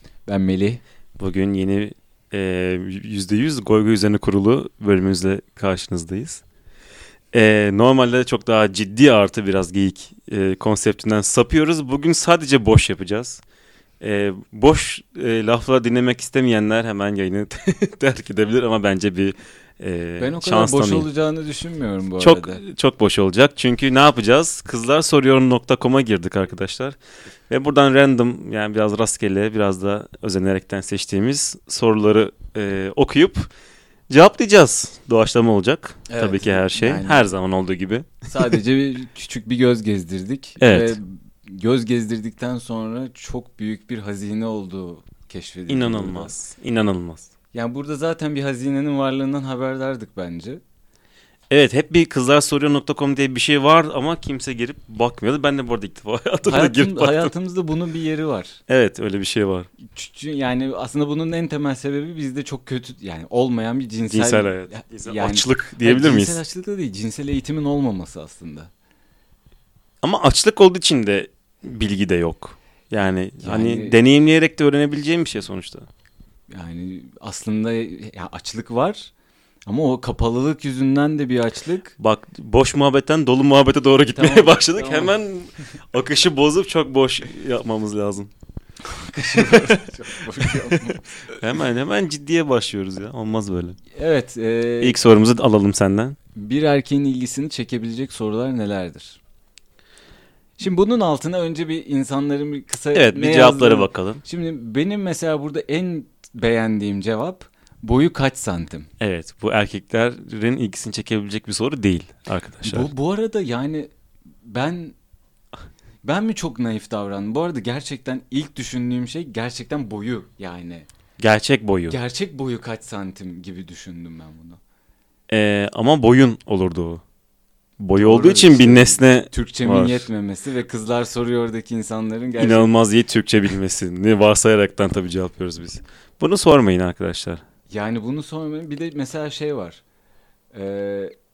Ben Melih. Bugün yeni e, %100 Goygo üzerine kurulu bölümümüzle karşınızdayız. E, normalde çok daha ciddi artı biraz geyik e, konseptinden sapıyoruz. Bugün sadece boş yapacağız. E, boş e, laflar dinlemek istemeyenler hemen yayını terk edebilir ama bence bir e, Ben o kadar şans boş tanıyın. olacağını düşünmüyorum bu Çok arada. çok boş olacak. Çünkü ne yapacağız? Kızlarsoruyorum.com'a girdik arkadaşlar. Ve buradan random yani biraz rastgele biraz da özenerekten seçtiğimiz soruları e, okuyup cevaplayacağız. Doğaçlama olacak. Evet, Tabii ki her şey. yani. Her zaman olduğu gibi. Sadece bir, küçük bir göz gezdirdik. Evet. Ve göz gezdirdikten sonra çok büyük bir hazine olduğu keşfedildi. burada. İnanılmaz. İnanılmaz. Yani burada zaten bir hazinenin varlığından haberdardık bence. Evet hep bir kızlarsoruyor.com diye bir şey var ama kimse girip bakmıyordu. Ben de bu arada ilk defa hayatımda girip Hayatım, baktım. hayatımızda bunun bir yeri var. Evet öyle bir şey var. Çünkü Yani aslında bunun en temel sebebi bizde çok kötü yani olmayan bir cinsel... Cinsel hayat. Ya- Cinsel yani- açlık diyebilir miyiz? Cinsel açlık da değil cinsel eğitimin olmaması aslında. Ama açlık olduğu için de bilgi de yok. Yani, hani Yani- deneyimleyerek de öğrenebileceğim bir şey sonuçta. Yani aslında ya açlık var ama o kapalılık yüzünden de bir açlık. Bak boş muhabbetten dolu muhabbete doğru gitmeye Tamam, başladık. tamam. Hemen akışı bozup çok boş yapmamız lazım. Hemen hemen ciddiye başlıyoruz ya. Olmaz böyle. evet, e, İlk sorumuzu da alalım senden. bir erkeğin ilgisini çekebilecek sorular nelerdir? Şimdi bunun altına önce bir insanların bir kısa Evet ne bir cevaplara yazdığını- bakalım. Şimdi benim mesela burada en beğendiğim cevap boyu kaç santim? Evet bu erkeklerin ilgisini çekebilecek bir soru değil arkadaşlar. Bu, bu arada yani ben ben mi çok naif davrandım? Bu arada gerçekten ilk düşündüğüm şey gerçekten boyu yani. Gerçek boyu. Gerçek boyu kaç santim gibi düşündüm ben bunu. Ee, ama boyun olurdu o. Boyu olduğu Doğru, için bir işte nesne Türkçemin Var. yetmemesi ve kızlar soruyordaki insanların gerçek... İnanılmaz iyi Türkçe bilmesini varsayaraktan tabii cevaplıyoruz biz. Bunu sormayın arkadaşlar. Yani bunu sormayın. Bir de mesela şey var. Ee,